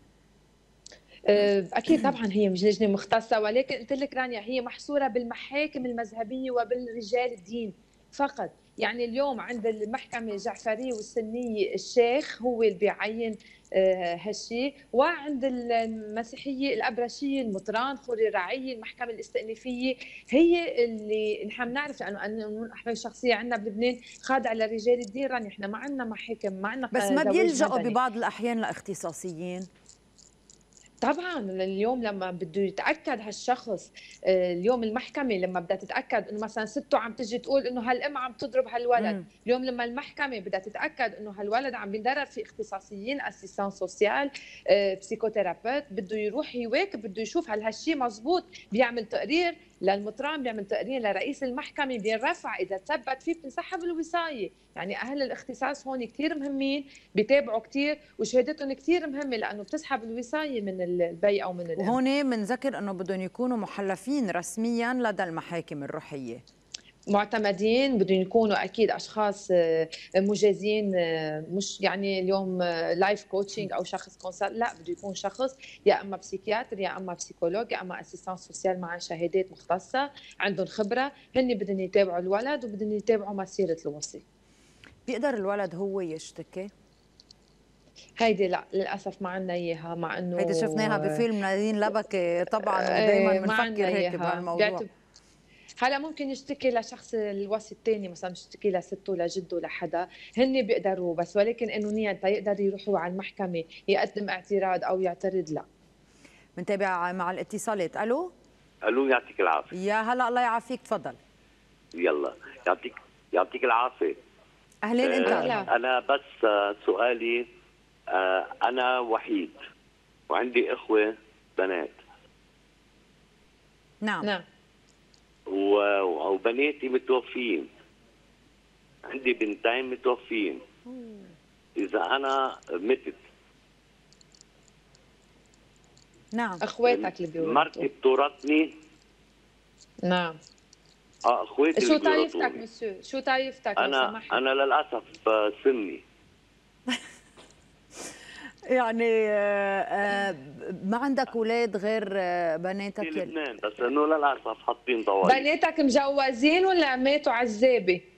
آه، أكيد طبعا هي مش لجنه مختصة ولكن قلت لك رانيا هي محصورة بالمحاكم المذهبية وبالرجال الدين فقط. يعني اليوم عند المحكمة الجعفرية والسنية الشيخ هو اللي بيعين آه، هالشيء وعند المسيحية الأبرشية المطران خوري الرعية المحكمة الاستئنافية هي اللي نحن بنعرف لأنه قانون الأحوال الشخصية عندنا بلبنان خاضع لرجال الدين. راني إحنا ما عندنا محاكم ما عندنا بس ما بيلجأوا ببعض الأحيان لإختصاصيين؟ طبعا اليوم لما بده يتأكد هالشخص آه، اليوم المحكمة لما بدها تتأكد إنه مثلا سته عم تجي تقول إنه هالأم عم تضرب هالولد مم. اليوم لما المحكمة بدها تتأكد إنه هالولد عم بيندرب في اختصاصيين أسيستان سوسيال بسيكوثيرابيوت بده يروح يواكب بده يشوف هل هالشيء مزبوط بيعمل تقرير للمطران بيعمل تقرير لرئيس المحكمة بينرفع إذا تثبت فيه بتنسحب الوصايه يعني أهل الاختصاص هون كثير مهمين بيتابعوا كثير وشهادتهم كثير مهمة لأنه بتسحب الوصاية من البي أو من الام وهون بنذكر إنه بدهم يكونوا محلفين رسميا لدى المحاكم الروحية. معتمدين بدهم يكونوا أكيد أشخاص آه، مجازين آه، مش يعني اليوم لايف آه، كوتشنج أو شخص كونسل لا بده يكون شخص يا أما بسيكياتر يا أما بسيكولوج يا أما اسيستان سوسيال مع شهادات مختصة عندهم خبرة هن بدهم يتابعوا الولد وبدهم يتابعوا مسيرة الوصي. بيقدر الولد هو يشتكي؟ هيدي لا للأسف ما عندنا إياها مع إنه هيدي شفناها بفيلم نادين لبكه طبعا ودائما بنفكر هيك بهالموضوع. هلا ممكن يشتكي لشخص الوصي الثاني مثلا يشتكي لسته لجده لحدا. هن بيقدروا بس ولكن قانونيا تيقدر يروحوا على المحكمة يقدم اعتراض أو يعترض لا. بنتابع مع الاتصالات. ألو؟ ألو يعطيك العافية. يا هلا الله يعافيك تفضل. يلا يعطيك يعطيك العافية. أهلين أنت؟ آه أنا بس سؤالي آه أنا وحيد وعندي إخوة بنات. نعم. نعم. وبناتي متوفيين. عندي بنتين متوفيين. إذا أنا متت. نعم. أخواتك اللي بيورثوا مرتي بتورثني نعم. آه أخواتي شو طائفتك مسيو شو؟ طائفتك أنا أنا للأسف آه، سني. يعني آه، آه، ما عندك أولاد غير بناتك؟ في لبنان بس إنه للأسف حاطين ضوابط بناتك مجوزين ولا ماتوا عزابة؟